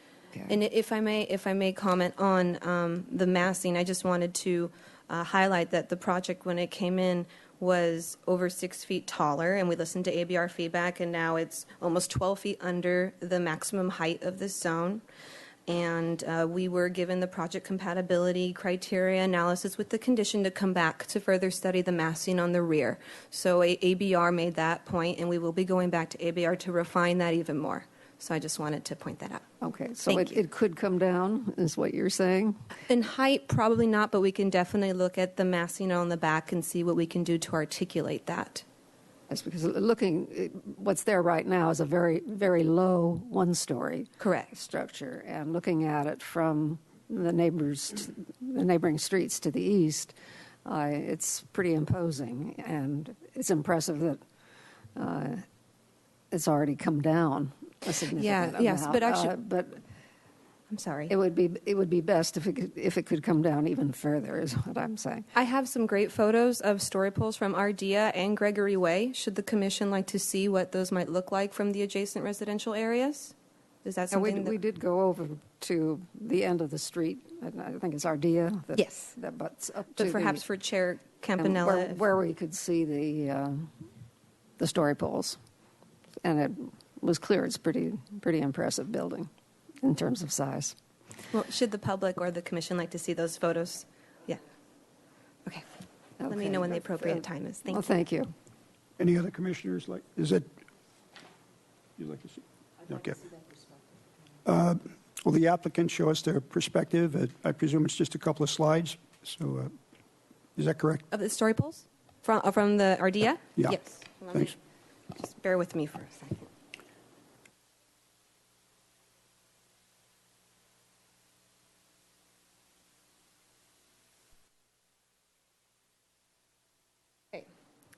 And if I may, if I may comment on um, the massing, I just wanted to uh, highlight that the project, when it came in, was over six feet taller, and we listened to ABR feedback, and now it's almost 12 feet under the maximum height of this zone. And uh, we were given the project compatibility criteria analysis with the condition to come back to further study the massing on the rear. So A- ABR made that point, and we will be going back to ABR to refine that even more. So I just wanted to point that out. Okay, so Thank it, you. it could come down, is what you're saying? In height, probably not, but we can definitely look at the massing on the back and see what we can do to articulate that. That's because looking, it- what's there right now is a very, very low one-story Correct. structure, and looking at it from the neighbors, t- the neighboring streets to the east, uh, it's pretty imposing, and it's impressive that uh, it's already come down a significant amount. yes, but actually- Uh, but I'm sorry. it would be it would be best if it could, if it could come down even further, is what I'm saying. I have some great photos of story poles from Ardea and Gregory Way. Should the commission like to see what those might look like from the adjacent residential areas? Is that And we, something that? we did go over to the end of the street, and I think it's Ardea. that- Yes. That butts up to But the- perhaps for Chair and Campanella. Where, where we could see the, uh, the story poles. And it was clear, it's pretty, pretty impressive building in terms of size. Well, should the public or the commission like to see those photos? Yeah. Okay. Let me Okay. know when the appropriate time is. Thank Well, you. thank you. Any other commissioners like, is it, you'd like to see? Okay. Uh, Will the applicant show us their perspective? Uh, I presume it's just a couple of slides, so uh, is that correct? Of the story poles from, uh, from the Ardea? Yeah. Yes. Let me- Thanks. Just bear with me for a second. Okay.